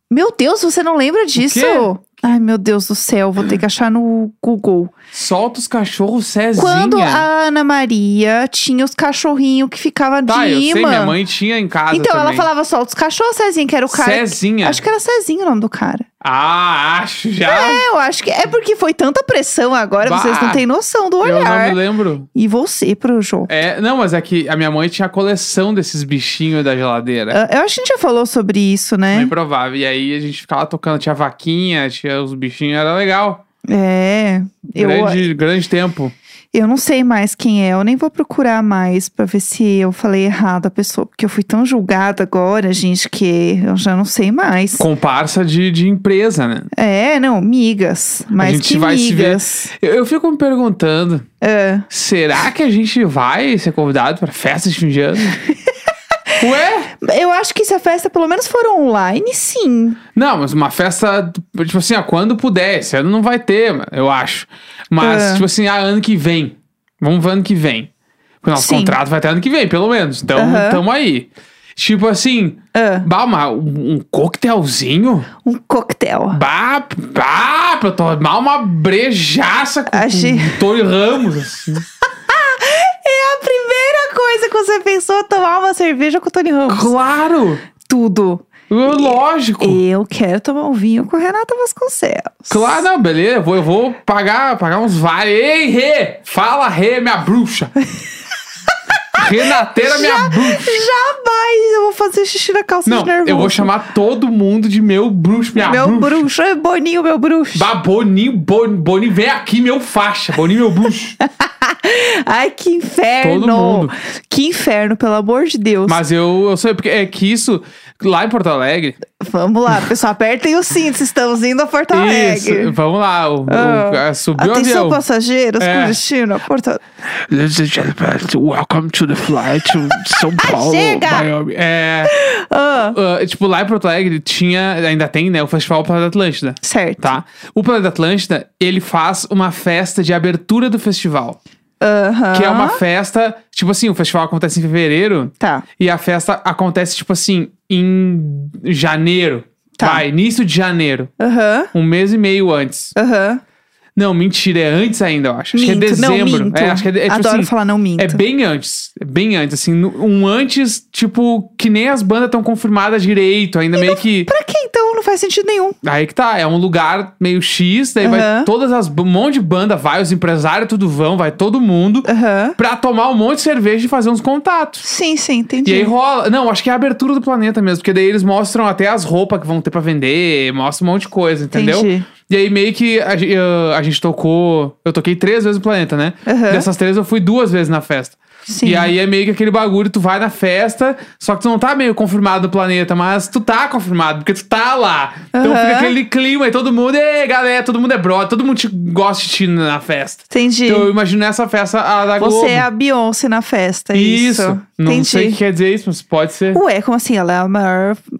Meu Deus, você não lembra disso? quê? Ai, meu Deus do céu, vou ter que achar no Google. Solta os cachorros, Cezinha. Quando a Ana Maria tinha os cachorrinhos que ficavam Tá, de eu sei, imã. minha mãe tinha em casa então, ela também. falava solta os cachorros, Cezinha, que era o cara. Cezinha. Acho que era Cezinho o nome do cara. Ah, acho já. É, eu acho que. É porque foi tanta pressão agora, Bah. vocês não têm noção do eu não olhar. me lembro. E você, Projô. É, não, mas é que a minha mãe tinha a coleção desses bichinhos da geladeira. Ah, Eu acho que a gente já falou sobre isso, Bem né? provável. E aí a gente ficava tocando, tinha vaquinha, tinha os bichinhos, era legal. É. Eu, Grande, grande tempo. eu não sei mais quem é, eu nem vou procurar mais pra ver se eu falei errado a pessoa, porque eu fui tão julgada agora, gente, que eu já não sei mais. Comparsa de, de empresa, né? É, não, migas. Mais gente que vai se ver- migas. Eu, eu fico me perguntando, É. será que a gente vai ser convidado pra festa de fim de ano? Ué? Eu acho que se a festa pelo menos for online, sim. Não, mas uma festa, tipo assim, ó, quando puder. Esse ano não vai ter, eu acho. Mas, Ah. tipo assim, ah, ano que vem. Vamos ver ano que vem. Porque o nosso Sim. contrato vai até ano que vem, pelo menos. Então, Aham. tamo aí. Tipo assim, Ah, bah, uma- um, um coquetelzinho? um coquetel. Bah, bah, pra eu tomar uma brejaça com, Achei- com Tony Ramos, assim. É a primeira coisa que você pensou tomar uma cerveja com o Tony Ramos. Claro! Tudo. Lógico! Eu quero tomar um vinho com Renata Vasconcelos. Claro, não, beleza. Eu vou, eu vou pagar, pagar uns vale. Ei, Rê! Fala, Rê, minha bruxa! Renateira, minha bruxa! Jamais eu vou fazer xixi na calça Não, de nervoso. eu vou chamar todo mundo de meu bruxo, minha Meu bruxa. bruxo, é boninho, meu bruxo. Bah, Boninho, Bon- Boninho, vem aqui, meu faixa. Boninho, meu bruxo. Ai, que inferno. Todo mundo. Que inferno, pelo amor de Deus. Mas eu, eu sei, porque é que isso, lá em Porto Alegre. Vamos lá, pessoal, apertem os cintos, estamos indo a Porto Tá Alegre. Isso, vamos lá. O, Ah. o- subiu o Atenção, avião. passageiros É. com destino a Porto Ladies and gentlemen, welcome to the flight to São Paulo, Ah, Chega! Miami. É, Ah, ah, tipo, lá em Porto Alegre tinha, ainda tem, né, o Festival Planeta Atlântida, certo. tá? O Planeta Atlântida, ele faz uma festa de abertura do festival, Aham. que é uma festa, tipo assim, o festival acontece em fevereiro Tá. e a festa acontece, tipo assim, em janeiro, Tá. vai, início de janeiro, Aham. um mês e meio antes. Aham. Não, mentira, é antes ainda, eu acho. Acho que é Minto, não, dezembro. minto. É, acho que é, de- é tipo Adoro assim, falar não minto. É bem antes. É bem antes, assim. no- Um antes, tipo, que nem as bandas estão confirmadas direito. Ainda meio que. Pra que então? Não faz sentido nenhum. Aí que tá. É um lugar meio X, daí vai Aham. todas as. Um monte de banda vai, os empresários tudo vão, vai todo mundo. Aham. Pra tomar um monte de cerveja e fazer uns contatos. Sim, sim, E entendi. aí rola. Não, acho que é a abertura do planeta mesmo, porque daí eles mostram até as roupas que vão ter pra vender, mostra um monte de coisa, entendeu? Entendi. E aí meio que a, ge- eu- a gente tocou. Eu toquei três vezes no planeta, né? Aham. Dessas três eu fui duas vezes na festa. Sim. E aí é meio que aquele bagulho, tu vai na festa, só que tu não tá meio confirmado no planeta, mas tu tá confirmado, porque tu tá lá. Então Aham. fica aquele clima e todo mundo, ei, galera, todo mundo é brother, todo mundo te gosta de ti na festa. Entendi. Então eu imagino essa festa a da Globo. Você é a Beyoncé na festa. é Isso. Isso. Não entendi. sei o que quer dizer isso, mas pode ser. Ué, como assim? Ela é a maior é